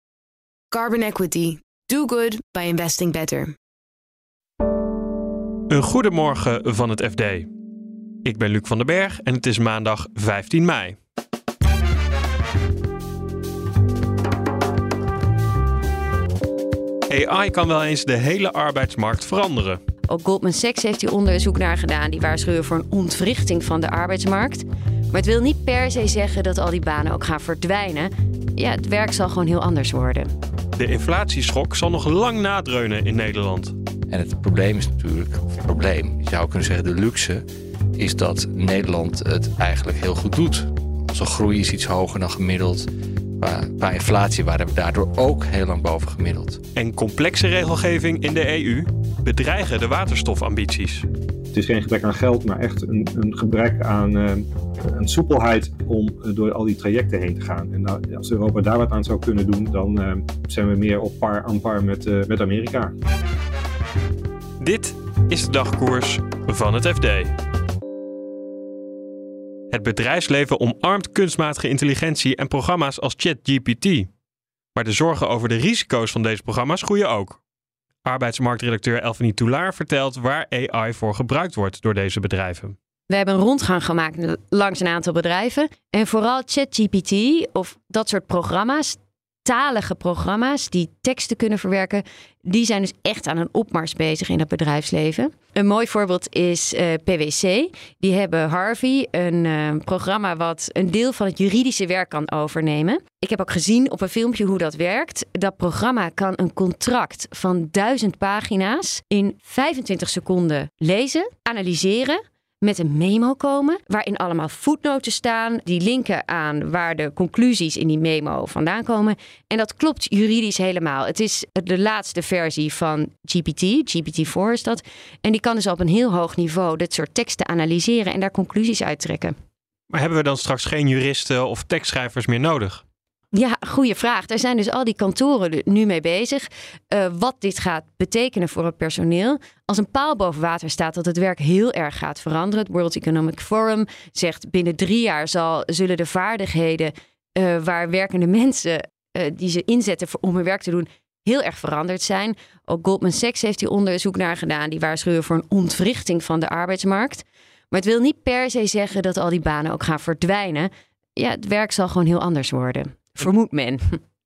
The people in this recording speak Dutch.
Carbon Equity. Do good by investing better. Een goedemorgen van het FD. Ik ben Luc van den Berg en het is maandag 15 mei. AI kan wel eens de hele arbeidsmarkt veranderen. Ook Goldman Sachs heeft hier onderzoek naar gedaan. Die waarschuwen voor een ontwrichting van de arbeidsmarkt. Maar het wil niet per se zeggen dat al die banen ook gaan verdwijnen. Ja, het werk zal gewoon heel anders worden. De inflatieschok zal nog lang nadreunen in Nederland. En het probleem is natuurlijk, of het probleem, je zou kunnen zeggen de luxe, is dat Nederland het eigenlijk heel goed doet. Onze groei is iets hoger dan gemiddeld. Qua, inflatie waren we daardoor ook heel lang boven gemiddeld. En complexe regelgeving in de EU bedreigen de waterstofambities. Het is geen gebrek aan geld, maar echt een, een gebrek aan uh, een soepelheid om uh, door al die trajecten heen te gaan. En nou, als Europa daar wat aan zou kunnen doen, dan uh, zijn we meer op par aan par met, met Amerika. Dit is de dagkoers van het FD. Het bedrijfsleven omarmt kunstmatige intelligentie en programma's als ChatGPT. Maar de zorgen over de risico's van deze programma's groeien ook. Arbeidsmarktredacteur Elfanie Toulaar vertelt waar AI voor gebruikt wordt door deze bedrijven. We hebben een rondgang gemaakt langs een aantal bedrijven. En vooral ChatGPT of dat soort programma's, talige programma's die teksten kunnen verwerken, die zijn dus echt aan een opmars bezig in het bedrijfsleven. Een mooi voorbeeld is uh, PwC. Die hebben Harvey, een uh, programma wat een deel van het juridische werk kan overnemen. Ik heb ook gezien op een filmpje hoe dat werkt. Dat programma kan een contract van duizend pagina's in 25 seconden lezen, analyseren met een memo komen. Waarin allemaal voetnoten staan. Die linken aan waar de conclusies in die memo vandaan komen. En dat klopt juridisch helemaal. Het is de laatste versie van GPT. GPT-4 is dat. En die kan dus op een heel hoog niveau dit soort teksten analyseren en daar conclusies uittrekken. Maar hebben we dan straks geen juristen of tekstschrijvers meer nodig? Ja, goede vraag. Daar zijn dus al die kantoren nu mee bezig. Uh, wat dit gaat betekenen voor het personeel. Als een paal boven water staat dat het werk heel erg gaat veranderen. Het World Economic Forum zegt binnen drie jaar zal, zullen de vaardigheden uh, waar werkende mensen uh, die ze inzetten voor, om hun werk te doen heel erg veranderd zijn. Ook Goldman Sachs heeft hier onderzoek naar gedaan. Die waarschuwen voor een ontwrichting van de arbeidsmarkt. Maar het wil niet per se zeggen dat al die banen ook gaan verdwijnen. Ja, het werk zal gewoon heel anders worden vermoedt men.